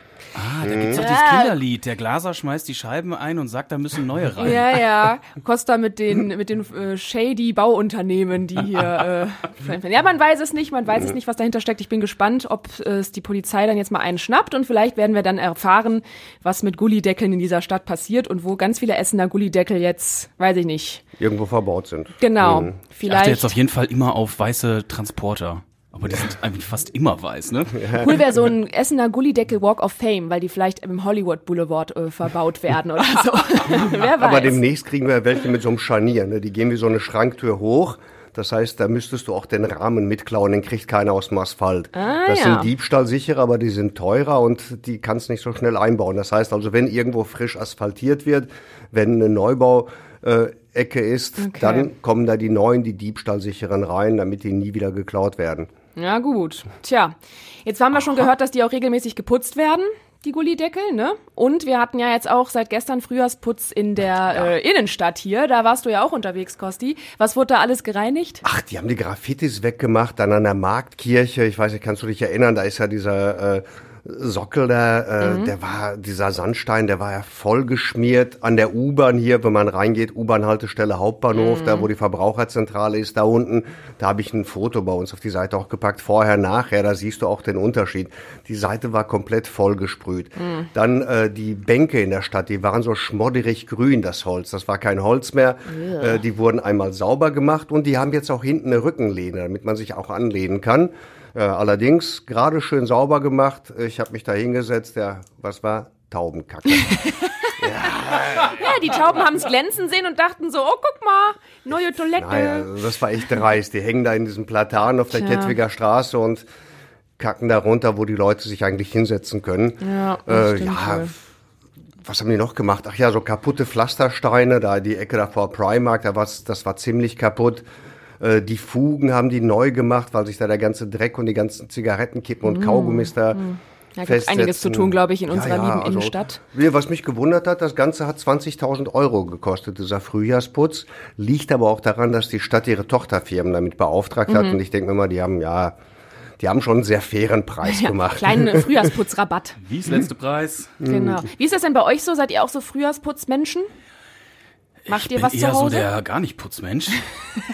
Ah, da gibt's doch dieses Kinderlied. Der Glaser schmeißt die Scheiben ein und sagt, da müssen neue rein. ja, ja. Costa mit den, mit den äh, shady Bauunternehmen, die hier. Äh, ja, man weiß es nicht, man weiß es nicht, was dahinter steckt. Ich bin gespannt, ob äh, es die Polizei dann jetzt mal einen schnappt und vielleicht werden wir dann erfahren, was mit Gullideckeln in dieser Stadt passiert und wo ganz viele Essener Gullideckel jetzt, weiß ich nicht. Irgendwo verbaut sind. Genau. Mhm. Ich achte Vielleicht. jetzt auf jeden Fall immer auf weiße Transporter. Aber die sind eigentlich fast immer weiß, ne? Cool wäre so ein Essener Gullideckel Walk of Fame, weil die vielleicht im Hollywood Boulevard äh, verbaut werden oder so. Wer weiß. Aber demnächst kriegen wir welche mit so einem Scharnier. Ne? Die gehen wie so eine Schranktür hoch. Das heißt, da müsstest du auch den Rahmen mitklauen, den kriegt keiner aus dem Asphalt. Ah, das ja. sind diebstahlsicher, aber die sind teurer und die kannst nicht so schnell einbauen. Das heißt also, wenn irgendwo frisch asphaltiert wird, wenn eine Neubau äh, Ecke ist, Okay. dann kommen da die neuen, die diebstahlsicheren rein, damit die nie wieder geklaut werden. Ja, gut. Tja, jetzt haben wir schon gehört, dass die auch regelmäßig geputzt werden, die Gullideckel, ne? Und wir hatten ja jetzt auch seit gestern Frühjahrsputz in der äh, Innenstadt hier. Da warst du ja auch unterwegs, Kosti. Was wurde da alles gereinigt? Ach, die haben die Graffitis weggemacht, dann an der Marktkirche. Ich weiß nicht, kannst du dich erinnern, da ist ja dieser äh, Sockel da, äh, Mhm. der war, dieser Sandstein, der war ja voll geschmiert an der U-Bahn hier, wenn man reingeht, U-Bahn-Haltestelle Hauptbahnhof, Mhm. da wo die Verbraucherzentrale ist, da unten. Da habe ich ein Foto bei uns auf die Seite auch gepackt, vorher, nachher, da siehst du auch den Unterschied. Die Seite war komplett voll gesprüht. Mhm. Dann äh, die Bänke in der Stadt, die waren so schmodderig grün, das Holz. Das war kein Holz mehr. Äh, die wurden einmal sauber gemacht und die haben jetzt auch hinten eine Rückenlehne, damit man sich auch anlehnen kann. Äh, allerdings gerade schön sauber gemacht. Ich habe mich da hingesetzt, der, was war? Taubenkacke. Ja, die Tauben haben es glänzen sehen und dachten so, oh, guck mal, neue Toilette. Naja, also das war echt dreist. Die hängen da in diesem Platan auf der Tja. Kettwiger Straße und kacken da runter, wo die Leute sich eigentlich hinsetzen können. Ja, äh, ja was haben die noch gemacht? Ach ja, so kaputte Pflastersteine, da die Ecke da vor Primark, da war's, das war ziemlich kaputt. Äh, Die Fugen haben die neu gemacht, weil sich da der ganze Dreck und die ganzen Zigarettenkippen und Kaugummis da Mm. Ja, gibt einiges zu tun, glaube ich, in unserer lieben also, Innenstadt. Was mich gewundert hat, das Ganze hat 20.000 Euro gekostet, dieser Frühjahrsputz. Liegt aber auch daran, dass die Stadt ihre Tochterfirmen damit beauftragt Mhm. hat. Und ich denke mir mal, die haben ja, die haben schon einen sehr fairen Preis Ja, gemacht. kleinen Frühjahrsputzrabatt. Wie ist letzte Preis? Genau. Wie ist das denn bei euch so? Seid ihr auch so Frühjahrsputzmenschen? Macht ich ihr bin was eher zu Hause? so der gar nicht Putzmensch.